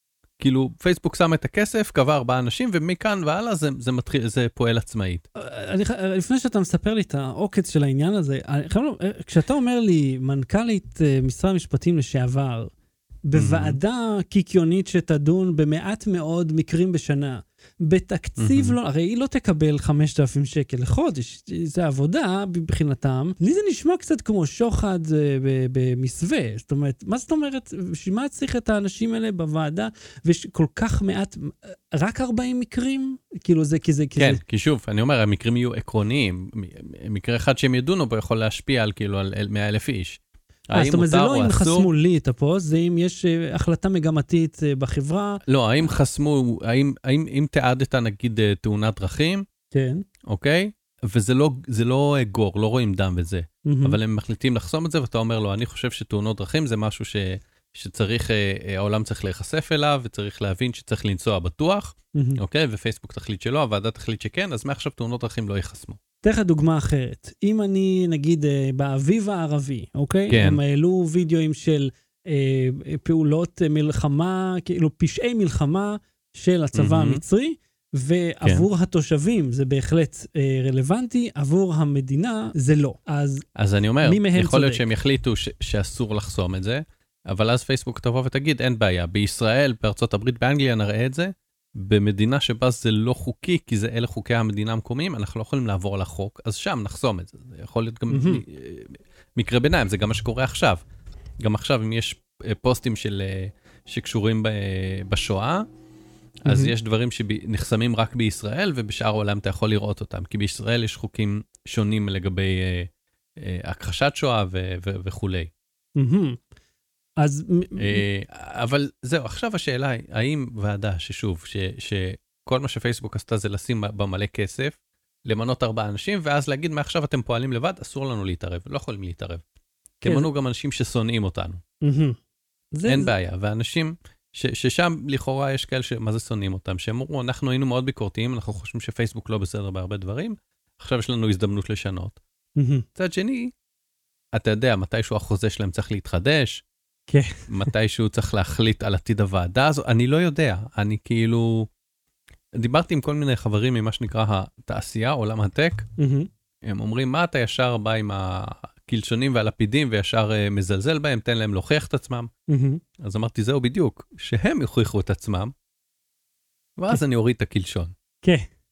כאילו, פייסבוק שם את הכסף, קבע ארבעה אנשים, ומכאן והלאה זה, זה מתחיל, זה פועל עצמאית. אני, ח- לפני שאתה מספר לי את העוקץ של העניין הזה, אני לומר, כשאתה אומר לי, מנכ"לית אה, משרד המשפטים לשעבר, בוועדה קיקיונית שתדון במעט מאוד מקרים בשנה, בתקציב Mhm. לא, הרי היא לא תקבל 5,000 שקל לחודש, זה עבודה מבחינתם. לי זה נשמע קצת כמו שוחד אה, במסווה, זאת אומרת, מה זאת אומרת, בשביל מה צריך את האנשים האלה בוועדה, ויש כל כך מעט, רק 40 מקרים? כאילו זה, כי זה, כי כן, זה... כי שוב, אני אומר, המקרים יהיו עקרוניים. מקרה אחד שהם ידונו בו יכול להשפיע על כאילו על 100 אה, האם זאת אומרת, זה מותר לא או אם אסור? חסמו לי את הפוסט, זה אם יש אה, החלטה מגמתית אה, בחברה. לא, האם חסמו, האם, האם אם תיעדת נגיד תאונת דרכים, כן. אוקיי? וזה לא, זה לא גור, לא רואים דם וזה. מהמם. אבל הם מחליטים לחסום את זה, ואתה אומר לו, אני חושב שתאונות דרכים זה משהו ש, שצריך, העולם צריך להיחשף אליו, וצריך להבין שצריך לנסוע בטוח, מהמם. אוקיי? ופייסבוק תחליט שלא, הוועדה תחליט שכן, אז מעכשיו תאונות דרכים לא ייחסמו. אתן לך דוגמה אחרת. אם אני, נגיד, אה, באביב הערבי, אוקיי? כן. הם העלו וידאוים של אה, פעולות אה, מלחמה, כאילו פשעי מלחמה של הצבא מהמם. המצרי, ועבור התושבים זה בהחלט אה, רלוונטי, עבור המדינה זה לא. אז אז אני אומר, מי מהם יכול להיות צודק? שהם יחליטו ש, שאסור לחסום את זה, אבל אז פייסבוק תבוא ותגיד, אין בעיה, בישראל, בארצות הברית, באנגליה נראה את זה, במדינה שבה זה לא חוקי, כי זה אלה חוקי המדינה המקומיים, אנחנו לא יכולים לעבור על החוק, אז שם נחסום את זה. זה יכול להיות גם. אה, מקרה ביניים, זה גם מה שקורה עכשיו. גם עכשיו, אם יש אה, פוסטים של, אה, שקשורים בשואה, אז. יש דברים שנחסמים רק בישראל, ובשאר העולם אתה יכול לראות אותם, כי בישראל יש חוקים שונים לגבי אה, אה, הכחשת שואה ו- ו- וכולי. אז אה, אבל זהו, עכשיו השאלה היא, האם ועדה ששוב, ש- שכל מה שפייסבוק עשתה זה לשים בה מלא כסף, למנות ארבעה אנשים, ואז להגיד מעכשיו אתם פועלים לבד, אסור לנו להתערב, לא יכולים להתערב. כן, מנו גם אנשים ששונאים אותנו. זה- אין זה- בעיה, ואנשים ש, ששם לכאורה יש כאלה שמה זה שונאים אותם, שהם אמרו, אנחנו היינו מאוד ביקורתיים, אנחנו חושבים שפייסבוק לא בסדר בהרבה דברים, עכשיו יש לנו הזדמנות לשנות. מצד שני, אתה יודע, מתישהו החוזה שלהם צריך להתחדש, כן. מתישהו צריך להחליט על עתיד הוועדה הזו, אני לא יודע, אני כאילו... דיברתי עם כל מיני חברים ממה שנקרא התעשייה, עולם הטק, מהמם. הם אומרים, מה אתה ישר בא עם הקלשונים והלפידים וישר אה, מזלזל בהם, תן להם להוכיח את עצמם. מהמם. אז אמרתי, זהו בדיוק, שהם יוכיחו את עצמם, ואז אני אוריד את הקלשון. כן.